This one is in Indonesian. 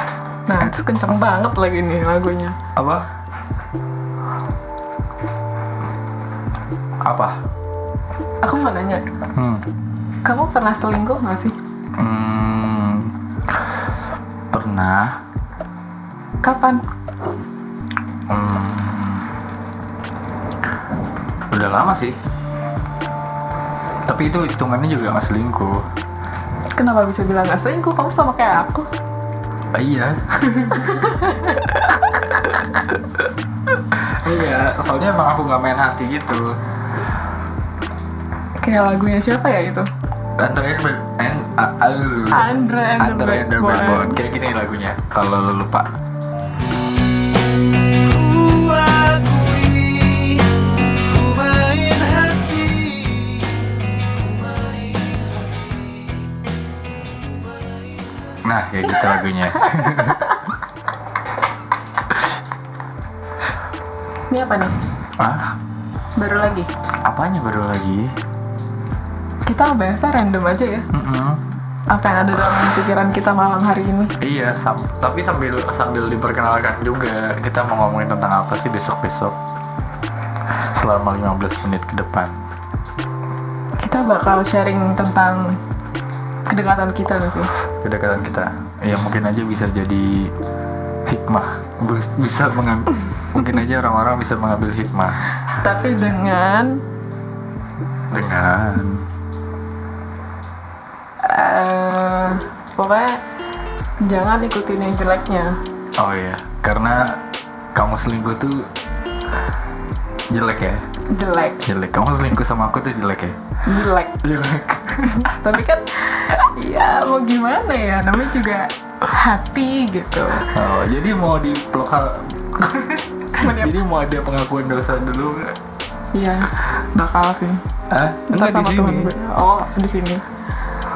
nah itu kenceng banget lagi nih lagunya Apa? Apa? aku mau nanya Hmm. kamu pernah selingkuh gak sih Hmm. Pernah. kapan Udah lama sih. Tapi itu hitungannya juga nggak selingkuh. Kenapa bisa bilang gak selingkuh? Kamu sama kayak aku. Ah, iya. Iya, soalnya emang aku nggak main hati gitu. Kayak lagunya siapa ya itu? Andre and the- and uh, uh, Andre and the Andre and the Backbone. Backbone. Kayak gini lagunya. Kalau lu lupa. Ku akui, ku main hati, ku main Nah, kayak gitu lagunya. Ini apa nih? Hah? Baru lagi. Apanya baru lagi? Kita bahasa random aja ya. Mm-mm. Apa yang ada dalam pikiran kita malam hari ini? Iya, sam- tapi sambil sambil diperkenalkan juga kita mau ngomongin tentang apa sih besok-besok selama 15 menit ke depan. Kita bakal sharing tentang kedekatan kita gak sih? kedekatan kita ya mungkin aja bisa jadi hikmah Bus- bisa mengambil mungkin aja orang-orang bisa mengambil hikmah Tapi dengan dengan eh pokoknya jangan ikutin yang jeleknya. oh iya karena kamu selingkuh tuh jelek ya Jelek, jelek kamu selingkuh sama aku tuh jelek ya jelek. jelek Tapi kan ya mau gimana ya? Namanya juga hati gitu. oh, jadi mau di Mending- jadi mau ada pengakuan dosa dulu nggak? Iya, bakal sih. Hah? Ntar Enggak di sama sini. temen gue. Oh, di sini.